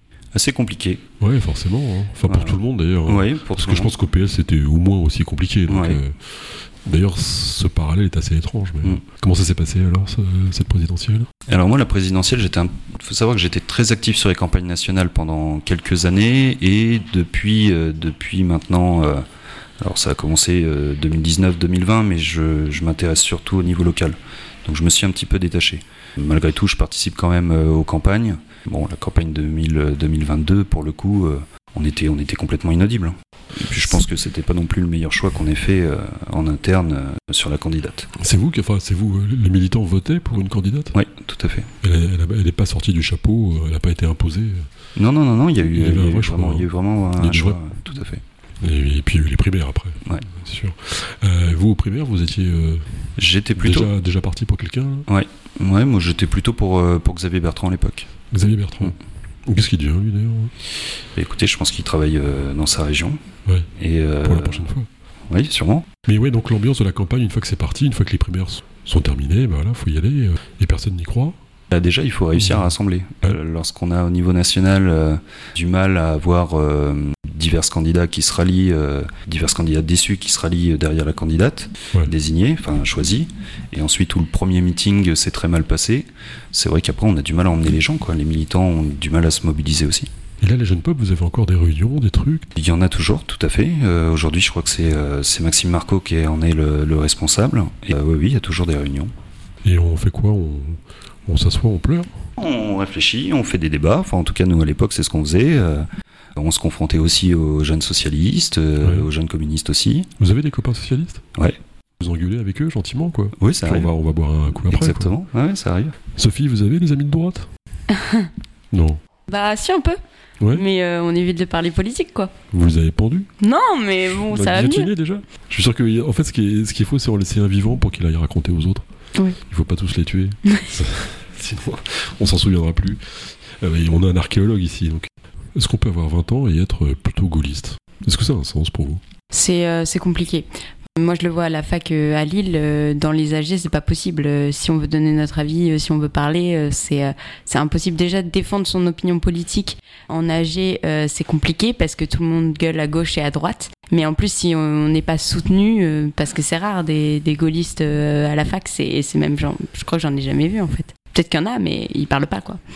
assez compliqué. Ouais, forcément. hein. Enfin pour Ouais. tout le monde d'ailleurs. hein. Oui, pour Parce tout que le je monde. pense qu'au PS c'était au moins aussi compliqué. donc, Ouais. euh, D'ailleurs, ce parallèle est assez étrange. Mais euh, Mm. Comment ça s'est passé alors, ce- cette présidentielle Alors moi, la présidentielle, j'étais. Un... faut savoir que j'étais très actif sur les campagnes nationales pendant quelques années et depuis euh, depuis maintenant. euh, Alors ça a commencé euh, 2019-2020, mais je, je m'intéresse surtout au niveau local. Donc je me suis un petit peu détaché. Malgré tout, je participe quand même euh, aux campagnes. Bon, la campagne 2000, euh, 2022, pour le coup, euh, on était, on était complètement inaudible. Et puis je pense que c'était pas non plus le meilleur choix qu'on ait fait euh, en interne euh, sur la candidate. C'est vous, qui, enfin, c'est vous, euh, les militants votaient pour une candidate Oui, tout à fait. Elle n'est pas sortie du chapeau, euh, elle n'a pas été imposée. Non, non, non, non, il y a eu, Il y avait il y a un eu vrai choix, vraiment, hein. il y a eu vraiment Il y a un du choix, vrai. euh, tout à fait. Et, et puis il y a eu les primaires après. Ouais. C'est sûr. Euh, vous, aux primaires, vous étiez euh, J'étais plutôt, déjà, déjà parti pour quelqu'un là ouais, moi j'étais plutôt pour, euh, pour Xavier Bertrand à l'époque. Xavier Mm. Bertrand. Qu'est-ce qu'il dit, hein, lui, d'ailleurs Bah, écoutez, je pense qu'il travaille euh, dans sa région. Ouais. Et, euh, Pour la prochaine fois. Oui, sûrement. Mais ouais, donc l'ambiance de la campagne, une fois que c'est parti, une fois que les primaires s- sont terminées, bah voilà, faut y aller. euh, et personne n'y croit. Bah, déjà, il faut réussir à rassembler. Ouais. Euh, Lorsqu'on a au niveau national euh, du mal à avoir euh, divers candidats qui se rallient, euh, divers candidats déçus qui se rallient euh, derrière la candidate Ouais. désignée, enfin choisie, et ensuite où le premier meeting euh, s'est très mal passé, c'est vrai qu'après on a du mal à emmener les gens, quoi. Les militants ont du mal à se mobiliser aussi. Et là, les jeunes peuples, vous avez encore des réunions, des trucs. Il y en a toujours, tout à fait. Euh, Aujourd'hui, je crois que c'est euh, c'est Maxime Marco qui est- en est le, le responsable. Et, euh, oui, oui, il y a toujours des réunions. Et on fait quoi On, on s'assoit, on pleure. On réfléchit, on fait des débats. Enfin, en tout cas, nous, à l'époque, c'est ce qu'on faisait. Euh, on se confrontait aussi aux jeunes socialistes, euh, Ouais. aux jeunes communistes aussi. Vous avez des copains socialistes Ouais. Vous engueulez avec eux gentiment, quoi. Oui, ça Puis on arrive. va, on va boire un coup Bah, après. quoi. Exactement, ouais, ça arrive. Sophie, vous avez des amis de droite Non. Bah, si, un peu. Ouais. Mais euh, on évite de parler politique, quoi. Vous les avez pendu Non, mais bon, Vous ça va l'avez venir. guillotiné, déjà Je suis sûr que, en fait, ce qui est, ce qu'il faut, c'est en laisser un vivant pour qu'il aille raconter aux autres. Oui. Il faut pas tous les tuer. Sinon, on s'en souviendra plus. Euh, et on a un archéologue ici, donc est-ce qu'on peut avoir 20 ans et être euh, plutôt gaulliste Est-ce que ça a un sens pour vous C'est euh, c'est compliqué. Moi, je le vois à la fac euh, à Lille, euh, dans les AG, c'est pas possible. Euh, si on veut donner notre avis, euh, si on veut parler, euh, c'est euh, c'est impossible. Déjà, de défendre son opinion politique en AG, euh, c'est compliqué parce que tout le monde gueule à gauche et à droite. Mais en plus, si on n'est pas soutenu, euh, parce que c'est rare des, des gaullistes euh, à la fac, c'est et c'est même, genre, je crois que j'en ai jamais vu en fait. Peut-être qu'il y en a, mais ils parlent pas quoi.